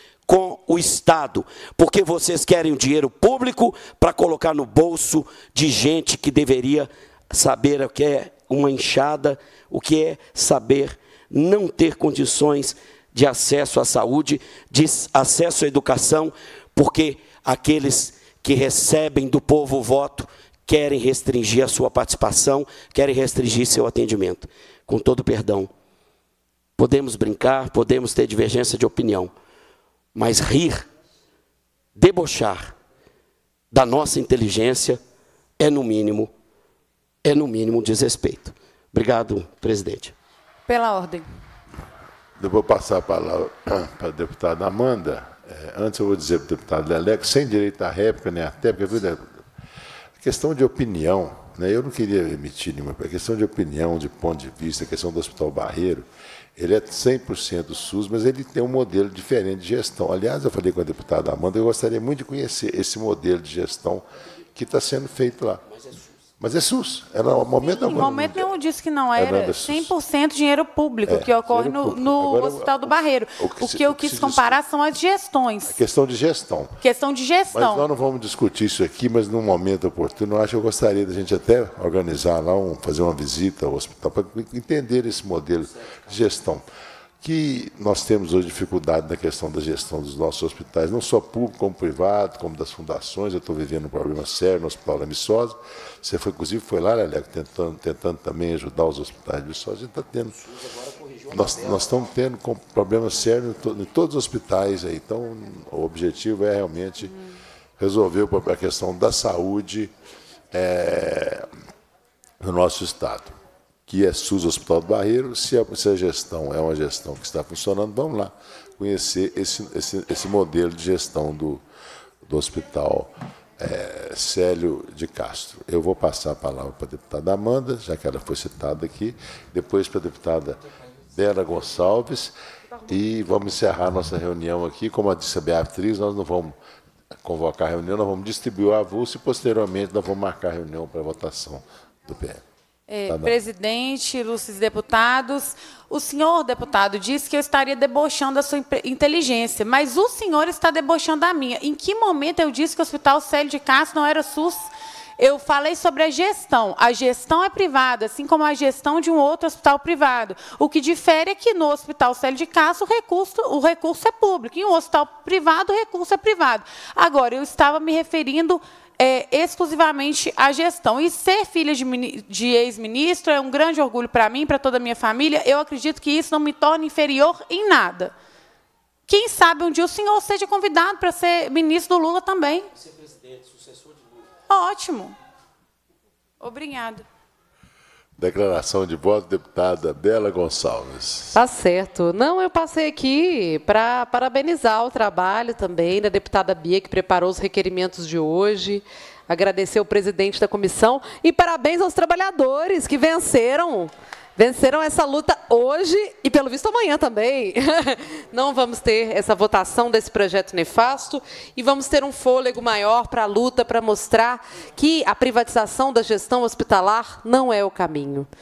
com o Estado, porque vocês querem o dinheiro público para colocar no bolso de gente que deveria saber o que é uma enxada, o que é saber não ter condições de acesso à saúde, de acesso à educação, porque aqueles que recebem do povo o voto querem restringir a sua participação, querem restringir seu atendimento. Com todo perdão, podemos brincar, podemos ter divergência de opinião, mas rir, debochar da nossa inteligência é no mínimo, é no mínimo um desrespeito. Obrigado, presidente. Pela ordem. Eu vou passar a palavra para a deputada Amanda. É, antes eu vou dizer para o deputado Leleco, sem direito à réplica nem à réplica, viu, deputado? questão de opinião, né, eu não queria emitir nenhuma, a questão de opinião, de ponto de vista, a questão do Hospital Barreiro, ele é 100% SUS, mas ele tem um modelo diferente de gestão. Aliás, eu falei com a deputada Amanda, eu gostaria muito de conhecer esse modelo de gestão que está sendo feito lá. Mas é SUS. Era um momento Em momento nenhum disse que não era. 100% dinheiro público, que ocorre no, no Agora, Hospital do Barreiro. o O que se- eu o que quis se comparar são as gestões. Questão de gestão. Questão de Mas gestão. nós não vamos discutir isso aqui, mas num momento oportuno, eu acho que eu gostaria da gente até organizar lá, um, fazer uma visita ao hospital para entender esse modelo de gestão. Que nós temos hoje dificuldade na questão da gestão dos nossos hospitais, não só público como privado, como das fundações. Eu estou vivendo um problema sério no Hospital da Viçosa. Você foi, inclusive, foi lá, Leleco, tentando, tentando também ajudar os hospitais de Viçosa. A gente está tendo. Nós, nós estamos tendo problemas sérios em, to- em todos os hospitais aí. Então, o objetivo é realmente resolver a questão da saúde é, no nosso estado, que é SUS Hospital do Barreiro. Se a, se a gestão é uma gestão que está funcionando, vamos lá conhecer esse, esse, esse modelo de gestão do, do hospital é, Célio de Castro. Eu vou passar a palavra para a deputada Amanda, já que ela foi citada aqui, depois para a deputada Bela Gonçalves, e vamos encerrar nossa reunião aqui. Como disse a Beatriz, nós não vamos convocar a reunião, nós vamos distribuir o avulso e, posteriormente, nós vamos marcar a reunião para a votação do PM. É, Tá presidente, ilustres deputados, o senhor deputado disse que eu estaria debochando da sua inteligência, mas o senhor está debochando da minha. Em que momento eu disse que o Hospital Célio de Castro não era SUS? Eu falei sobre a gestão. A gestão é privada, assim como a gestão de um outro hospital privado. O que difere é que no Hospital Célio de Castro o recurso, o recurso é público. Em um hospital privado, o recurso é privado. Agora, eu estava me referindo é, exclusivamente à gestão. E ser filha de, de ex-ministro é um grande orgulho para mim, para toda a minha família. Eu acredito que isso não me torna inferior em nada. Quem sabe um dia o senhor seja convidado para ser ministro do Lula também. Ser presidente, sucessor de Lula. Ótimo. Obrigada. Declaração de voto, deputada Bela Gonçalves. Tá certo. Não, eu passei aqui para parabenizar o trabalho também da deputada Bia, que preparou os requerimentos de hoje. Agradecer o presidente da comissão e parabéns aos trabalhadores que venceram. Venceram essa luta hoje e, pelo visto, amanhã também. Não vamos ter essa votação desse projeto nefasto e vamos ter um fôlego maior para a luta, para mostrar que a privatização da gestão hospitalar não é o caminho.